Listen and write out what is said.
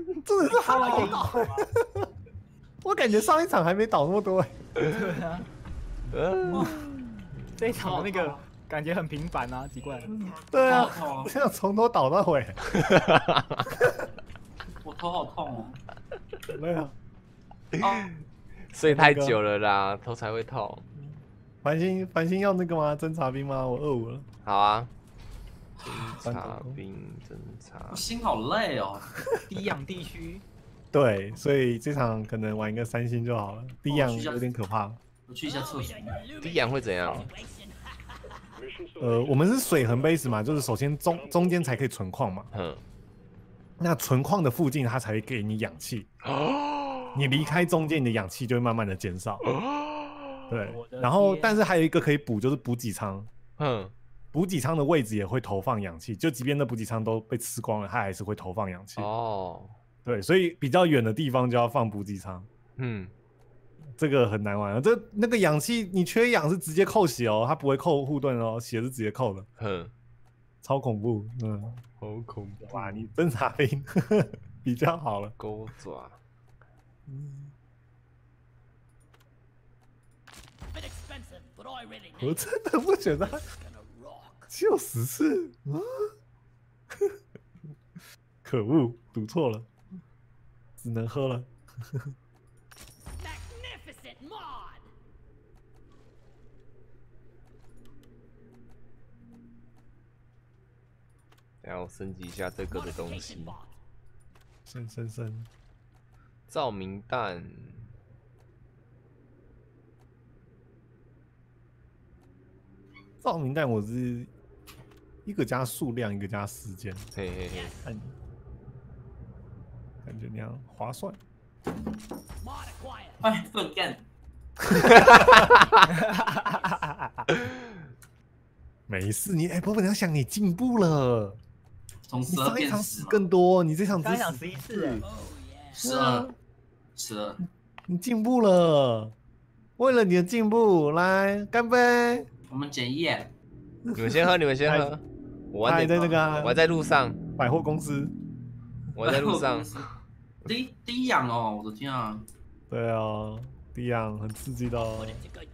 真的是好倒。我感觉上一场还没倒那么多哎。对啊，嗯，这一场那个感觉很平凡啊，奇怪。对啊好，痛我想从头倒到尾。我头好痛没有，睡太久了啦，头才会痛。繁星繁星要那个吗？侦察兵吗？我二五了。好啊，侦察兵侦察我，心好累哦。低氧地区，对，所以这场可能玩一个三星就好了。低氧有点可怕。我去一下厕所。低氧会怎样？呃，我们是水横 base 嘛，就是首先中中间才可以存矿嘛，嗯，那存矿的附近它才会给你氧气，哦你离开中间，你的氧气就会慢慢的减少。对。我，的然后但是还有一个可以补，就是补给仓。嗯，补给仓的位置也会投放氧气，就即便那补给仓都被吃光了，它还是会投放氧气。哦，对，所以比较远的地方就要放补给仓，嗯，这个很难玩啊。这那个氧气你缺氧是直接扣血哦，它不会扣护盾哦，血是直接扣的，哼，超恐怖。嗯，好恐怖，哇，你侦察兵比较好了。钩爪，我真的不觉得它只有十次啊！可恶，赌错了，只能喝了。然后升级一下这个的东西.生生生，照明弹，照明弹我是一个加数量，一个加时间，嘿嘿嘿，看感觉那样划算。哎，粪干！没事，你哎，波波，你要想你进步了，从你十二上一场死变十，更多，你这场只死一次哎，十二，十二，你进步了。为了你的进步，来干杯！我们检验。你们先喝，你们先喝。我还在那个啊我还在路上，百货公司。我在路上。低低氧哦，我的天啊，对啊，第一样很刺激的哦。